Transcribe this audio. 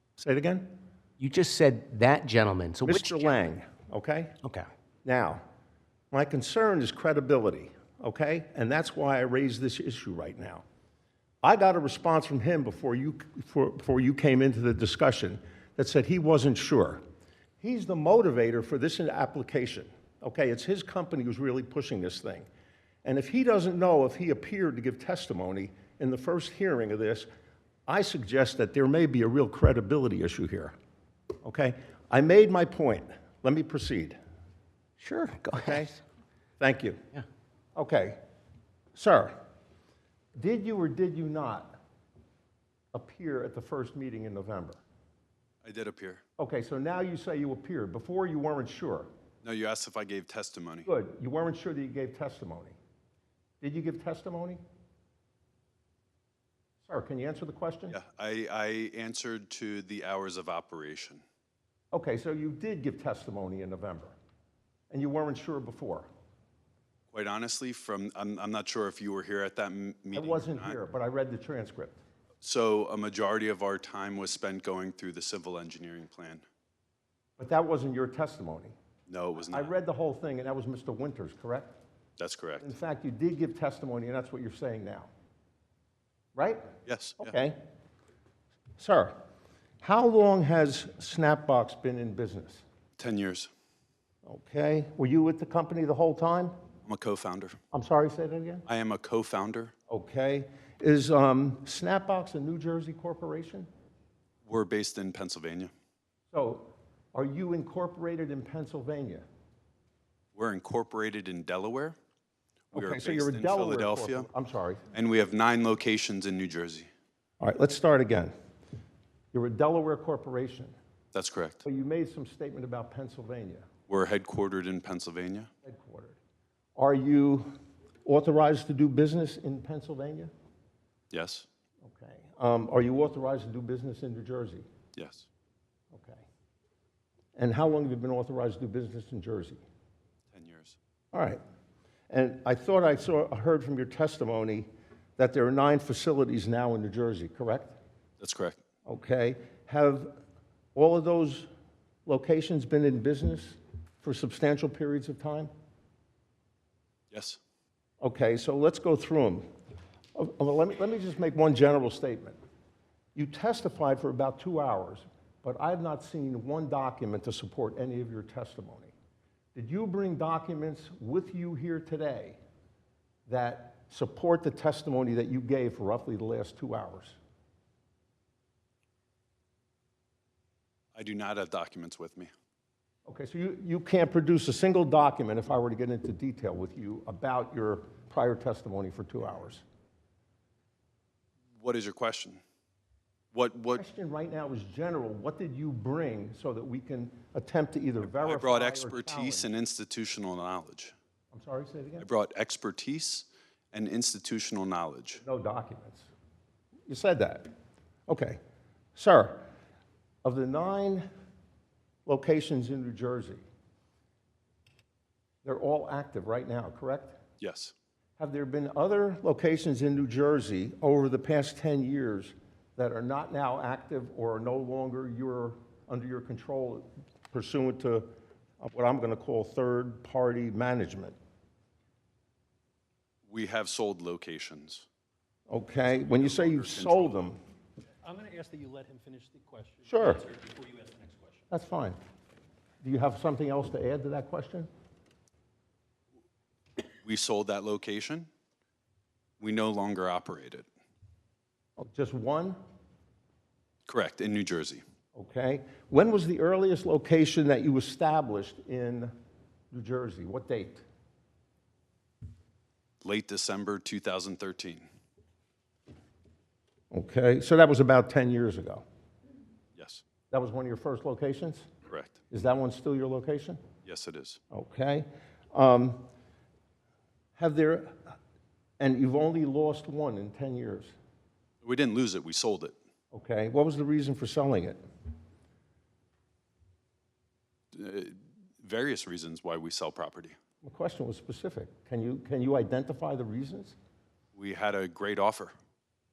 Say it again? You just said that gentleman, so which? Mr. Lang, okay? Okay. Now, my concern is credibility, okay? And that's why I raise this issue right now. I got a response from him before you, before, before you came into the discussion that said he wasn't sure. He's the motivator for this application, okay? It's his company who's really pushing this thing. And if he doesn't know if he appeared to give testimony in the first hearing of this, I suggest that there may be a real credibility issue here, okay? I made my point. Let me proceed. Sure, go Okay, ahead. thank you. Yeah. Okay, sir, did you or did you not appear at the first meeting in November? I did appear. Okay, so now you say you appeared. Before, you weren't sure. No, you asked if I gave testimony. Good, you weren't sure that you gave testimony. Did you give testimony? Sir, can you answer the question? Yeah, I, I answered to the hours of operation. Okay, so you did give testimony in November, and you weren't sure before. Quite honestly, from, I'm, I'm not sure if you were here at that m- I meeting. wasn't here, but I read the transcript. So a majority of our time was spent going through the civil engineering plan. But that wasn't your testimony. No, it was I not. read the whole thing, and that was Mr. Winters, correct? That's correct. In fact, you did give testimony, and that's what you're saying now. Right? Yes. yeah. Okay. Sir, how long has Snapbox been in business? 10 years. Okay. Were you with the company the whole time? I'm a co-founder. I'm sorry, say that again? I am a co-founder. Okay. Is um, Snapbox a New Jersey corporation? We're based in Pennsylvania. So are you incorporated in Pennsylvania? We're incorporated in Delaware. We are Okay, based so you're a in Delaware Philadelphia. corpor- I'm sorry. And we have nine locations in New Jersey. All right, let's start again. You're a Delaware corporation, That's correct. so you made some statement about Pennsylvania. We're headquartered in Pennsylvania. headquartered. Are you authorized to do business in Pennsylvania? Yes. Okay. Um, Are you authorized to do business in New Jersey? Yes. Okay. And how long have you been authorized to do business in Jersey? 10 years. All right. And I thought I saw, heard from your testimony that there are nine facilities now in New Jersey, correct? That's correct. Okay. Have all of those locations been in business for substantial periods of time? Yes. Okay, so let's go through them. Oh, oh, Let me, let me just make one general statement. You testified for about two hours, but I have not seen one document to support any of your testimony. Did you bring documents with you here today that support the testimony that you gave for roughly the last two hours? I do not have documents with me. Okay, so you, you can't produce a single document if I were to get into detail with you about your prior testimony for two hours. What is your question? What, what, question right now is general. What did you bring so that we can attempt to either verify I brought or expertise challenge? and institutional knowledge. I'm sorry, say it I again? brought expertise and institutional knowledge. No documents. You said that. Okay. Sir, of the nine locations in New Jersey, they're all active right now, correct? Yes. Have there been other locations in New Jersey over the past 10 years that are not now active or are no longer your, under your control pursuant to uh, what I'm going to call third-party management? We have sold locations. Okay, when you say you sold them, I'm going to ask that you let him finish the question. Sure. answer it Before you ask the next question. that's fine. Do you have something else to add to that question? We sold that location. We no longer operate it. Oh, Just one? Correct, in New Jersey. Okay. When was the earliest location that you established in New Jersey? What date? Late December 2013. Okay, so that was about 10 years ago. Yes, That was one of your first locations? correct. Is that one still your location? Yes, it is. Okay. Um, Have there, and you've only lost one in 10 years. We didn't lose it, we sold it. Okay. What was the reason for selling it? Various reasons why we sell property. The question was specific. Can you, can you identify the reasons? We had a great offer.